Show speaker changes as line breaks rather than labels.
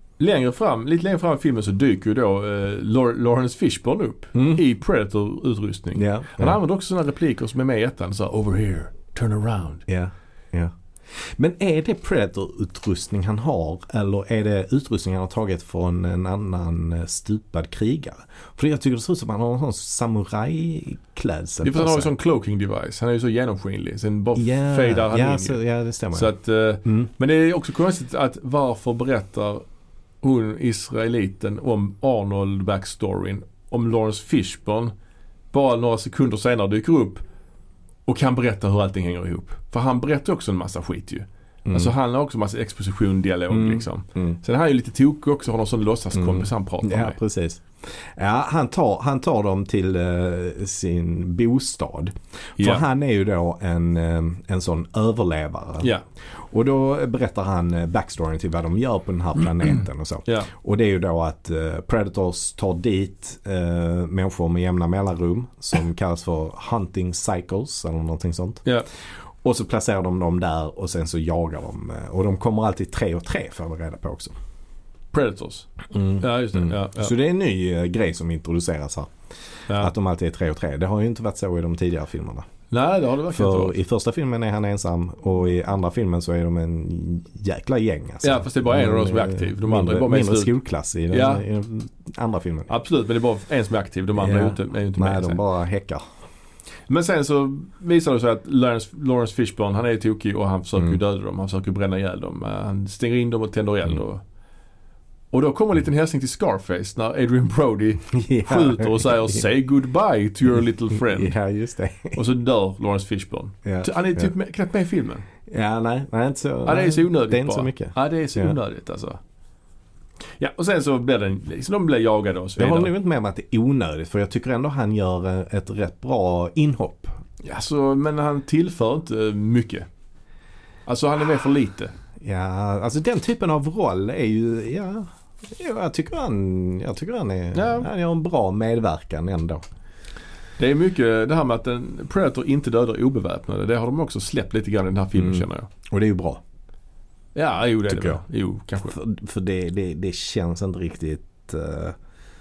Längre fram, lite längre fram i filmen så dyker ju då eh, Lor- Lawrence Fishburne upp
Mm.
i Predator-utrustning.
Ja,
Han
ja,
använder också sådana repliker som är med i ettan. Så här, over here, turn around.
ja, ja. Men är det Predator-utrustning han har eller är det utrustning han har tagit från en annan eh, stupad krigare? För jag tycker det ser ut som att han har en sån samurajklädsel
Det är för att han har ju
sig.
sån cloaking device. Han är ju så genomskinlig. Sen bara
Ja,
fadar han
ja,
in.
så,
ju.
ja, det stämmer.
så att, eh,
mm.
men det är också konstigt att varför berättar hon, israeliten, om Arnold backstoryn om Lawrence Fishburne bara några sekunder senare dyker upp Och kan berätta hur allting hänger ihop. För han berättar också en massa skit ju. Alltså han har också en massa exposition, dialog
Mm.
liksom.
Mm.
Sen är han ju lite tokig också, har någon sån låtsaskompis han pratar
Ja,
med.
precis. Ja, han, tar, han tar dem till eh, sin bostad. För
Ja.
han är ju då en, eh, en sån överlevare.
Ja,
Och då berättar han eh, backstoryn till vad de gör på den här planeten och så.
ja,
Och det är ju då att eh, Predators tar dit eh, människor med jämna mellanrum som kallas för hunting cycles eller någonting sånt.
ja.
Och så placerar de dem där och sen så jagar de. eh, Och de kommer alltid tre och tre får vi reda på också.
Predators. Ja, just det. Ja, ja.
Mm. Så det är en ny eh, grej som introduceras här.
ja.
Att de alltid är tre och tre. Det har ju inte varit så i de tidigare filmerna.
Nej, det har det verkligen inte
För
varit.
i första filmen är han ensam och i andra filmen så är de en jäkla gäng. Alltså.
Ja, fast det är bara en av dem som är
De
aktiv. De
mindre,
andra är bara med i
mindre
slutet.
skolklass i den,
Ja.
i den andra filmen.
Absolut, men det är bara en som är aktiv. De andra
Ja.
är ju inte, är ju inte
Nej,
med.
de
sen.
bara häckar.
Men sen så visar det sig att Lawrence, Lawrence Fishburne, han är tokig och han försöker ju
Mm.
döda dem. Han försöker bränna ihjäl dem. Eh, Han stänger in dem och tänder eld.
Mm.
Och, och då kommer en liten hälsning till Scarface när Adrian Brody
Ja.
skjuter och säger “Say goodbye to your little friend”
Ja, just det.
och så dör Lawrence Fishburne.
Ja,
Han är typ
ja.
med, knappt med i filmen.
ja nej, nej, inte så.
Ja, det är så onödigt
Det är inte
bara.
så mycket.
Ja, det är så
Ja.
onödigt alltså. Ja, och sen så blir den, liksom, de blir jagade och så
Jag håller
vidare.
nog inte med om att det är onödigt för jag tycker ändå han gör eh, ett rätt bra inhopp.
Alltså, men han tillför inte mycket. Alltså han är med för lite.
Ja, alltså den typen av roll är ju, ja, ja, jag tycker han, jag tycker han är,
Ja.
han gör en bra medverkan ändå.
Det är mycket det här med att en Predator inte dödar obeväpnade. Det har de också släppt lite grann i den här filmen
Mm.
känner jag.
Och det är ju bra.
Ja, jo det är
Tycker
det väl.
jag. Alltså.
Jo, kanske.
För, för det, det, det känns inte riktigt, eh,